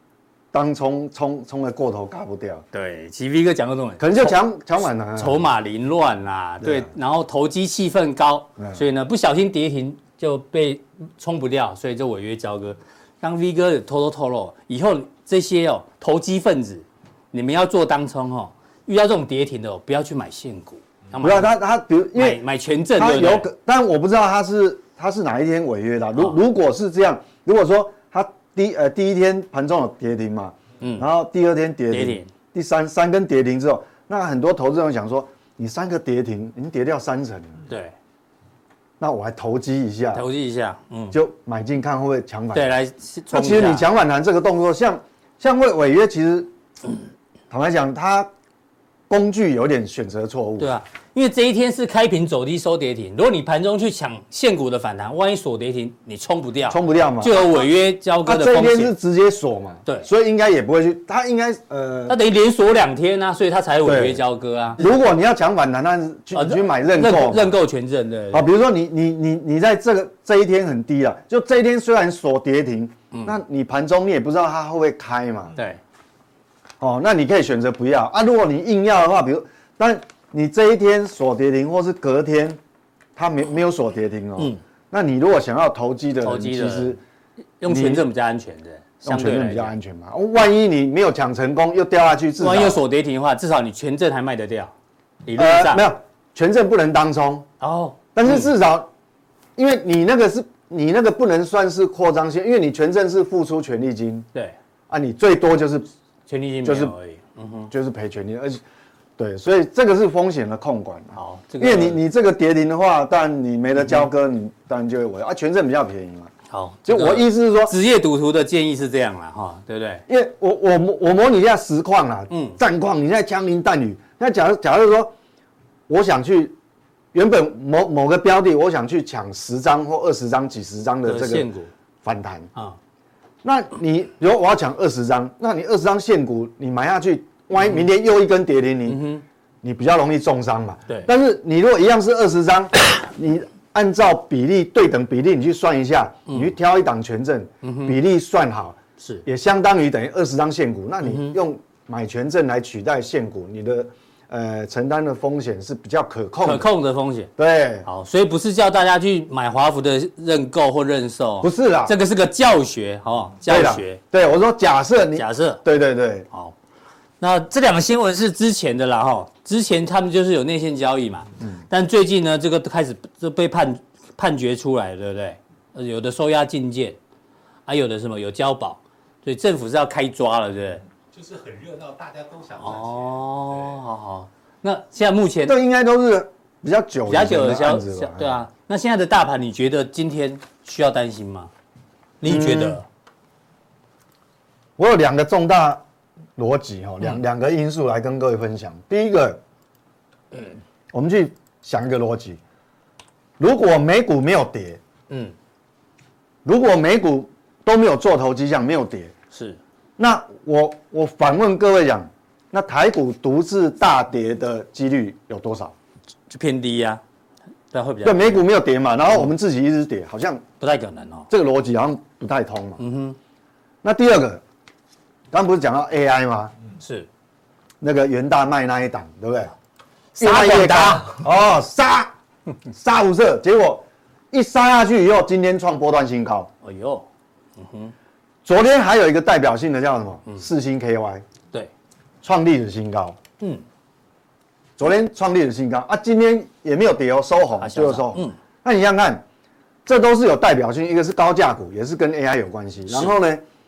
当冲冲冲的过头嘎不掉，对，其实 V 哥讲过这种，可能就抢抢反弹啊。筹码凌乱啦，对对，啊然后投机气氛高，嗯所以呢不小心跌停就被冲不掉，所以就违约交割。刚 V 哥也偷偷透露，以后这些哦投机分子，你们要做当冲哦，遇到这种跌停的、哦，不要去买现股，要买不要啊他他比如因买为买权证，他对不对有可，但我不知道他是他是哪一天违约的啊。如哦如果是这样，如果说他第呃第一天盘中有跌停嘛，嗯然后第二天跌跌停停，第三三根跌停之后，那很多投资人想说，你三个跌停，已经跌掉三成了，对，那我还投机一下，投机一下，嗯，就买进看会不会抢反弹对，来那冲其实一下你抢反弹这个动作，像像会违约，其 实坦白讲，它工具有点选择错误。对啊，因为这一天是开平走低收跌停，如果你盘中去抢现股的反弹，万一锁跌停，你冲不掉，冲不掉嘛。就有违约交它割的这一风天是险。直接锁嘛，对所以应该也不会去，它应该呃他，等于连锁两天啊，所以他才有违约交割啊。如果你要抢反弹，那是去啊你去买认购认购权证对。啊，比如说你你你你在这个这一天很低了，就这一天虽然锁跌停，嗯那你盘中你也不知道它会不会开嘛，对，哦，那你可以选择不要啊。如果你硬要的话，比如，但你这一天锁跌停，或是隔天它没没有锁跌停哦，嗯那你如果想要投机的人，投机的其实用权证比较安全的，用相权对证来比较讲。安全嘛。哦万一你没有抢成功，又掉下去，至少万一有锁跌停的话，至少你权证还卖得掉，理论呃上没。有权证不能当冲，哦，但是至少，因为你那个是你那个不能算是扩张性，因为你权证是付出权利金对，啊，你最多就是权利金就没是有而已。就是赔权利，而且对，所以这个是风险的控管啊。好，这因个为你你这个跌停的话，但你没得交割，你当然就会违啊。权证比较便宜嘛，好，就这个我意思是说，职业赌徒的建议是这样啦，哈，对不对？因为我我模我模拟一下实况啦，嗯嗯，战况，你现在枪林弹雨。那假如假如说，我想去原本某某个标的，我想去抢十张或二十张、几十张的的这现个股反弹，啊，那你比如我要抢二十张，那你二十张现股你买下去，万一明天又一根跌停，你、你比较容易重伤嘛。嗯对但是你如果一样是二十 张，你按照比例对等比例你去算一下，你去挑一档权证，比例算好，嗯是嗯也相当于等于二十张现股。那你用买权证来取代现股，你的呃承担的风险是比较可控的。可控的风险。对，好，所以不是叫大家去买华孚的认购或认售，不是啊啦这个是个教学，哦，教对啦学。对我说假设你，假设对对对，好，那这两个新闻是之前的啦，哈，之前他们就是有内线交易嘛，嗯但最近呢，这个开始就被判判决出来，对不对？呃有的收押禁见，还、有的什么有交保，所以政府是要开抓了，对不对？就是很热闹，大家都想赚钱。哦，好好，那现在目前这应该都是比较久以比较前久的的消案子，吧？哎对啊，那现在的大盘，你觉得今天需要担心吗？你觉得？我有两个重大逻辑哈，嗯两两个因素来跟各位分享。第一个，嗯我们去想一个逻辑：如果美股没有跌，嗯，如果美股都没有做头迹象，没有跌，是那我我反问各位讲，那台股独自大跌的几率有多少？就偏低呀、对啊，会比较对，美股没有跌嘛，然后我们自己一直跌，好像不太可能哦。这个逻辑好像不太通嘛。嗯哼。那第二个，刚不是讲到 AI 吗？是那个袁大卖那一档，对不对？杀广达越卖越高哦，杀杀无赦，结果一杀下去以后，今天创波段新高。哎呦，昨天还有一个代表性的叫什么？四星 KY 对，创历史新高，嗯，昨天创历史新高啊，今天也没有跌哦，收红啊就小是收涨红。嗯那你想想看，这都是有代表性，一个是高价股，也是跟 AI 有关系。然后呢，